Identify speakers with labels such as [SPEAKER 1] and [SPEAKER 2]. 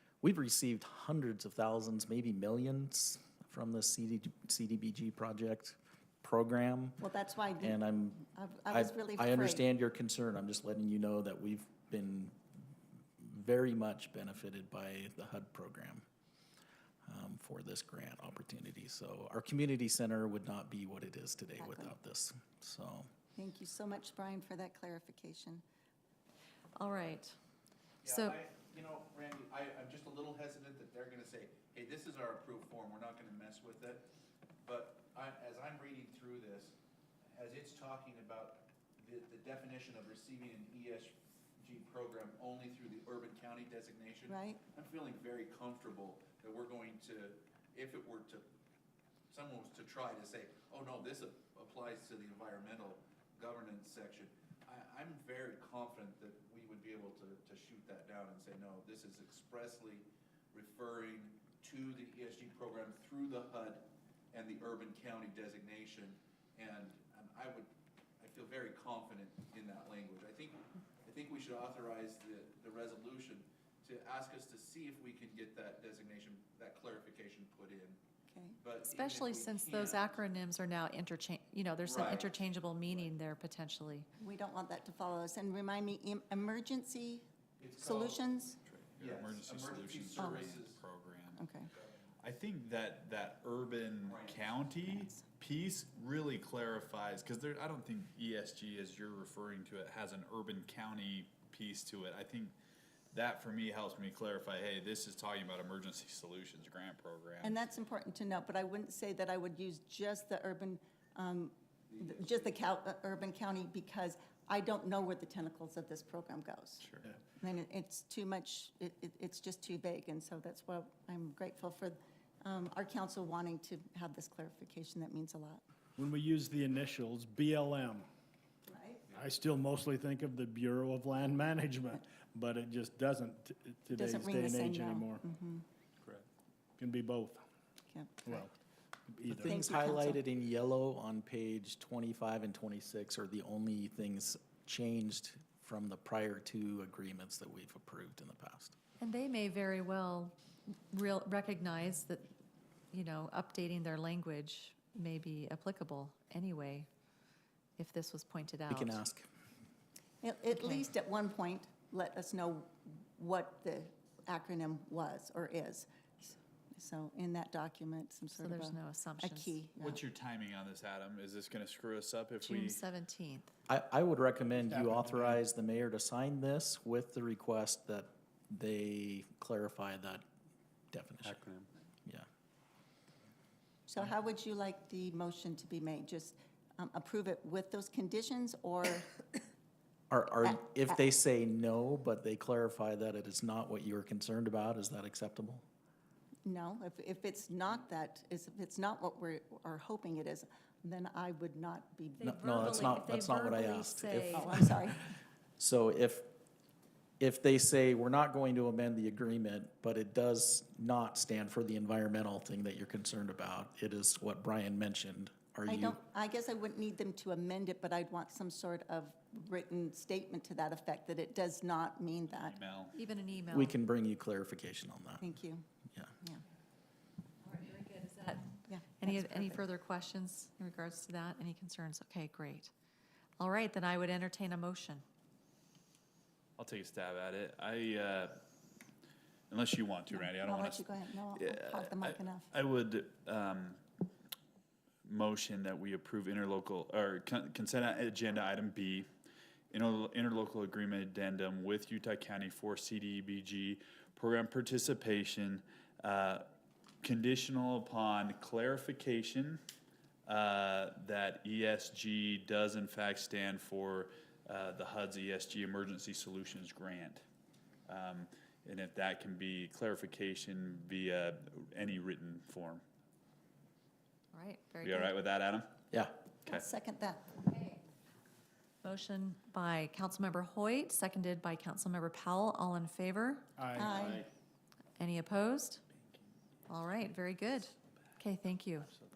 [SPEAKER 1] We've received hundreds of thousands, maybe millions, from the CD, CDBG project program,
[SPEAKER 2] Well, that's why, the-
[SPEAKER 1] and I'm,
[SPEAKER 2] I- I
[SPEAKER 1] I,
[SPEAKER 2] was really afraid.
[SPEAKER 1] I understand your concern, I'm just letting you know that we've been very much benefited by the HUD program um, for this grant opportunity, so our community center would not be what it is today
[SPEAKER 2] Exactly.
[SPEAKER 1] without this, so.
[SPEAKER 2] Thank you so much, Brian, for that clarification.
[SPEAKER 3] All right.
[SPEAKER 4] Yeah,
[SPEAKER 3] So,
[SPEAKER 4] I, you know, Randy, I, I'm just a little hesitant that they're gonna say, hey, this is our approved form, we're not gonna mess with it. But I, as I'm reading through this, as it's talking about the, the definition of receiving an ESG program only through the urban county designation.
[SPEAKER 2] Right.
[SPEAKER 4] I'm feeling very comfortable that we're going to, if it were to, someone was to try to say, oh no, this a- applies to the environmental governance section. I, I'm very confident that we would be able to, to shoot that down and say, no, this is expressly referring to the ESG program through the HUD and the urban county designation. And, and I would, I feel very confident in that language. I think, I think we should authorize the, the resolution to ask us to see if we can get that designation, that clarification put in,
[SPEAKER 2] Okay,
[SPEAKER 4] but. even if
[SPEAKER 3] especially
[SPEAKER 4] we
[SPEAKER 3] since those
[SPEAKER 4] can't-
[SPEAKER 3] acronyms are now interchange, you know, there's some
[SPEAKER 4] Right.
[SPEAKER 3] interchangeable meaning there potentially.
[SPEAKER 2] we don't want that to follow us. And remind me, em- emergency
[SPEAKER 4] It's called-
[SPEAKER 2] solutions?
[SPEAKER 4] Yes,
[SPEAKER 5] Your Emergency
[SPEAKER 4] emergency
[SPEAKER 5] Solutions Grant
[SPEAKER 4] services.
[SPEAKER 5] Program.
[SPEAKER 2] Okay,
[SPEAKER 5] I think that, that urban
[SPEAKER 4] Right.
[SPEAKER 5] county
[SPEAKER 2] Yes.
[SPEAKER 5] piece really clarifies, because there, I don't think ESG, as you're referring to it, has an urban county piece to it. I think that for me helps me clarify, hey, this is talking about Emergency Solutions Grant Program.
[SPEAKER 2] and that's important to note, but I wouldn't say that I would use just the urban, um, th- just the cou- uh, urban county, because I don't know where the tentacles of this program goes.
[SPEAKER 5] Sure.
[SPEAKER 2] Then it- it's too much, it, it- it's just too vague, and so that's why I'm grateful for um, our council wanting to have this clarification, that means a lot.
[SPEAKER 6] When we use the initials, BLM,
[SPEAKER 2] Right?
[SPEAKER 6] I still mostly think of the Bureau of Land Management, but it just doesn't t- today's
[SPEAKER 2] Doesn't
[SPEAKER 6] day
[SPEAKER 2] ring the
[SPEAKER 6] and
[SPEAKER 2] same
[SPEAKER 6] age
[SPEAKER 2] bell. Mm-hmm.
[SPEAKER 6] anymore.
[SPEAKER 5] Correct.
[SPEAKER 6] Can be both,
[SPEAKER 2] Okay.
[SPEAKER 6] well,
[SPEAKER 1] The
[SPEAKER 6] either.
[SPEAKER 1] things
[SPEAKER 2] you, Council.
[SPEAKER 1] highlighted in yellow on page twenty-five and twenty-six are the only things changed from the prior two agreements that we've approved in the past.
[SPEAKER 3] And they may very well real, recognize that, you know, updating their language may be applicable anyway, if this was pointed out.
[SPEAKER 1] We can ask.
[SPEAKER 2] At, at
[SPEAKER 3] Okay.
[SPEAKER 2] least at one point, let us know what the acronym was or is. So in that document, some
[SPEAKER 3] So
[SPEAKER 2] sort of
[SPEAKER 3] there's
[SPEAKER 2] a,
[SPEAKER 3] no
[SPEAKER 2] a
[SPEAKER 3] assumptions.
[SPEAKER 2] key. yeah.
[SPEAKER 5] What's your timing on this, Adam? Is this gonna screw us up if
[SPEAKER 3] June
[SPEAKER 5] we?
[SPEAKER 3] seventeenth.
[SPEAKER 1] I, I would recommend
[SPEAKER 6] Happened
[SPEAKER 1] you
[SPEAKER 6] to me.
[SPEAKER 1] authorize the mayor to sign this with the request that they clarify that definition. Yeah.
[SPEAKER 2] So how would you like the motion to be made? Just um, approve it with those conditions or,
[SPEAKER 1] Are,
[SPEAKER 2] Uh,
[SPEAKER 1] are,
[SPEAKER 2] uh.
[SPEAKER 1] if they say no, but they clarify that it is not what you're concerned about, is that acceptable?
[SPEAKER 2] no? If, if it's not that, is, if it's not what we're, are hoping it is, then I would not be,
[SPEAKER 3] They
[SPEAKER 1] No, no, that's
[SPEAKER 3] verbally-
[SPEAKER 1] not,
[SPEAKER 3] they
[SPEAKER 1] that's not what I
[SPEAKER 3] verbally
[SPEAKER 1] asked. If-
[SPEAKER 3] say-
[SPEAKER 2] oh, I'm sorry.
[SPEAKER 1] So if, if they say, we're not going to amend the agreement, but it does not stand for the environmental thing that you're concerned about, it is what Brian mentioned, are
[SPEAKER 2] I
[SPEAKER 1] you?
[SPEAKER 2] don't, I guess I wouldn't need them to amend it, but I'd want some sort of written statement to that effect, that it does not mean that.
[SPEAKER 5] Email.
[SPEAKER 3] Even an email.
[SPEAKER 1] We can bring you clarification on that,
[SPEAKER 2] Thank you.
[SPEAKER 1] yeah.
[SPEAKER 2] Yeah. Yeah,
[SPEAKER 3] Any,
[SPEAKER 2] that's
[SPEAKER 3] any
[SPEAKER 2] perfect.
[SPEAKER 3] further questions in regards to that? Any concerns? Okay, great. All right, then I would entertain a motion.
[SPEAKER 5] I'll take a stab at it. I, uh, unless you want to, Randy, I don't
[SPEAKER 2] I'll
[SPEAKER 5] wanna.
[SPEAKER 2] let you go ahead. No, I'll-
[SPEAKER 5] Yeah,
[SPEAKER 2] I'll hog the mic
[SPEAKER 5] I-
[SPEAKER 2] enough.
[SPEAKER 5] I would um, motion that we approve interlocal, or con- consent agenda item B, inter- interlocal agreement addendum with Utah County for CDBG program participation, uh, conditional upon clarification uh, that ESG does in fact stand for uh, the HUD's ESG Emergency Solutions Grant. Um, And if that can be clarification via any written form.
[SPEAKER 3] All right, very
[SPEAKER 5] You
[SPEAKER 3] good.
[SPEAKER 5] all right with that, Adam?
[SPEAKER 1] Yeah,
[SPEAKER 2] I'll second that.
[SPEAKER 3] Motion by Councilmember Hoyt, seconded by Councilmember Powell. All in favor?
[SPEAKER 2] Aye.
[SPEAKER 3] Any opposed? All right, very good. Okay, thank you.